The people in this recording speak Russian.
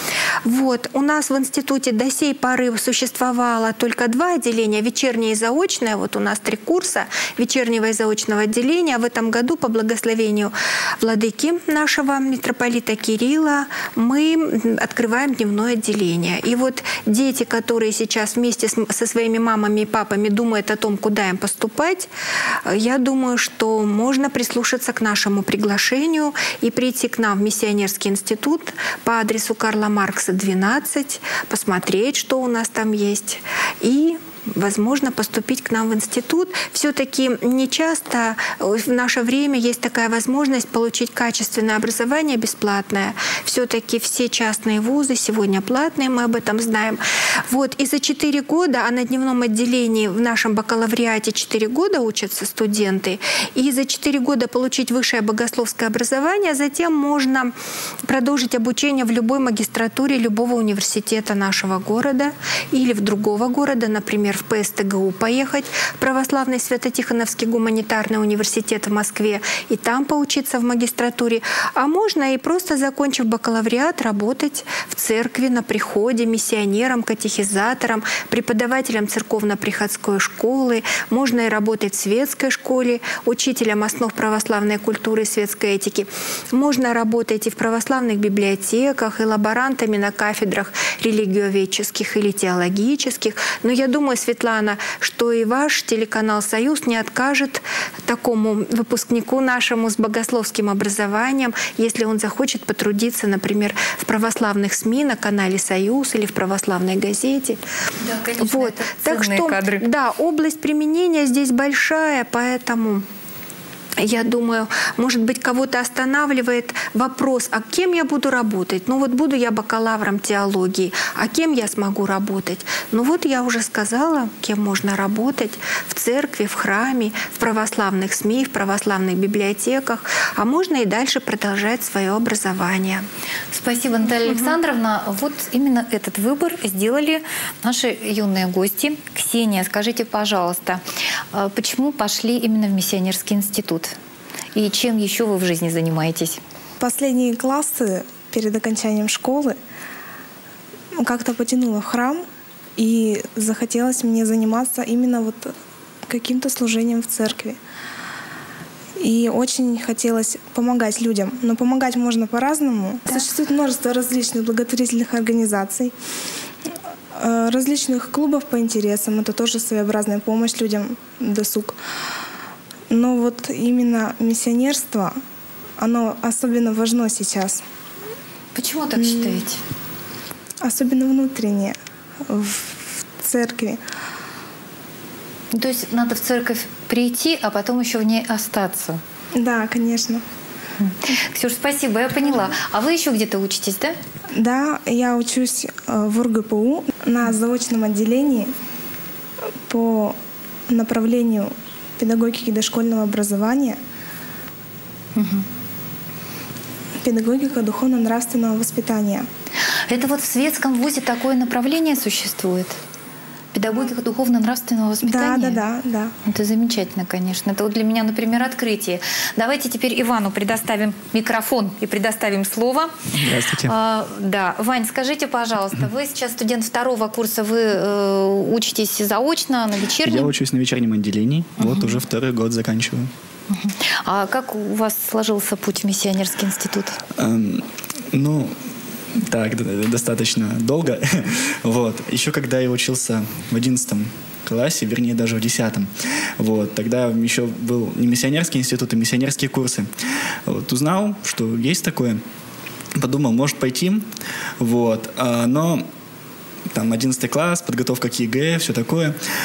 Вот. У нас в институте до сей поры существовало только два отделения, вечернее и заочное. Вот у нас три курса вечернего и заочного отделения. В этом году по благословению владыки нашего митрополита Кирилла мы открываем дневное отделение. И вот дети, которые сейчас вместе со своими мамами и папами думают о том, куда им поступать, я думаю, что можно прислушаться к нашему приглашению и прийти к нам в миссионерский институт по адресу Карла Маркса 12, посмотреть, что у нас там есть, и возможно поступить к нам в институт. Все-таки не часто в наше время есть такая возможность получить качественное образование бесплатное. Все-таки все частные вузы сегодня платные, мы об этом знаем. Вот. И за 4 года, а на дневном отделении в нашем бакалавриате 4 года учатся студенты, и за 4 года получить высшее богословское образование, затем можно продолжить обучение в любой магистратуре любого университета нашего города или в другого города, например, в ПСТГУ поехать, православный Свято-Тихоновский гуманитарный университет в Москве, и там поучиться в магистратуре. А можно и просто, закончив бакалавриат, работать в церкви, на приходе, миссионером, катехизатором, преподавателем церковно-приходской школы. Можно и работать в светской школе, учителем основ православной культуры и светской этики. Можно работать и в православных библиотеках, и лаборантами на кафедрах религиоведческих или теологических. Но я думаю, Светлана, что и ваш телеканал «Союз» не откажет такому выпускнику нашему с богословским образованием, если он захочет потрудиться, например, в православных СМИ на канале «Союз» или в православной газете. Да, конечно, вот. так что, кадры. Да, область применения здесь большая, поэтому я думаю, может быть, кого-то останавливает вопрос, а кем я буду работать? Ну вот буду я бакалавром теологии, а кем я смогу работать? Ну вот я уже сказала, кем можно работать в церкви, в храме, в православных СМИ, в православных библиотеках, а можно и дальше продолжать свое образование. Спасибо, Наталья угу. Александровна. Вот именно этот выбор сделали наши юные гости. Ксения, скажите, пожалуйста, а почему пошли именно в миссионерский институт? И чем еще вы в жизни занимаетесь? Последние классы перед окончанием школы как-то потянула в храм, и захотелось мне заниматься именно вот каким-то служением в церкви. И очень хотелось помогать людям. Но помогать можно по-разному. Да. Существует множество различных благотворительных организаций, различных клубов по интересам. Это тоже своеобразная помощь людям, досуг. Но вот именно миссионерство, оно особенно важно сейчас. Почему так считаете? Особенно внутреннее, в церкви. То есть надо в церковь прийти, а потом еще в ней остаться. Да, конечно. Ксюш, спасибо, я поняла. А вы еще где-то учитесь, да? Да, я учусь э, в РГПУ на заочном отделении по направлению педагогики дошкольного образования, угу. педагогика духовно-нравственного воспитания. Это вот в светском вузе такое направление существует? Педагогика духовно-нравственного воспитания? Да, да, да, да. Это замечательно, конечно. Это вот для меня, например, открытие. Давайте теперь Ивану предоставим микрофон и предоставим слово. Здравствуйте. А, да. Вань, скажите, пожалуйста, вы сейчас студент второго курса, вы э, учитесь заочно на вечернем? Я учусь на вечернем отделении. Угу. Вот уже второй год заканчиваю. Угу. А как у вас сложился путь в миссионерский институт? Эм, ну, так, достаточно долго. вот. Еще когда я учился в одиннадцатом классе, вернее, даже в десятом. Вот. Тогда еще был не миссионерский институт, а миссионерские курсы. Вот. Узнал, что есть такое. Подумал, может пойти. Вот. А, но там 11 класс, подготовка к ЕГЭ, все такое.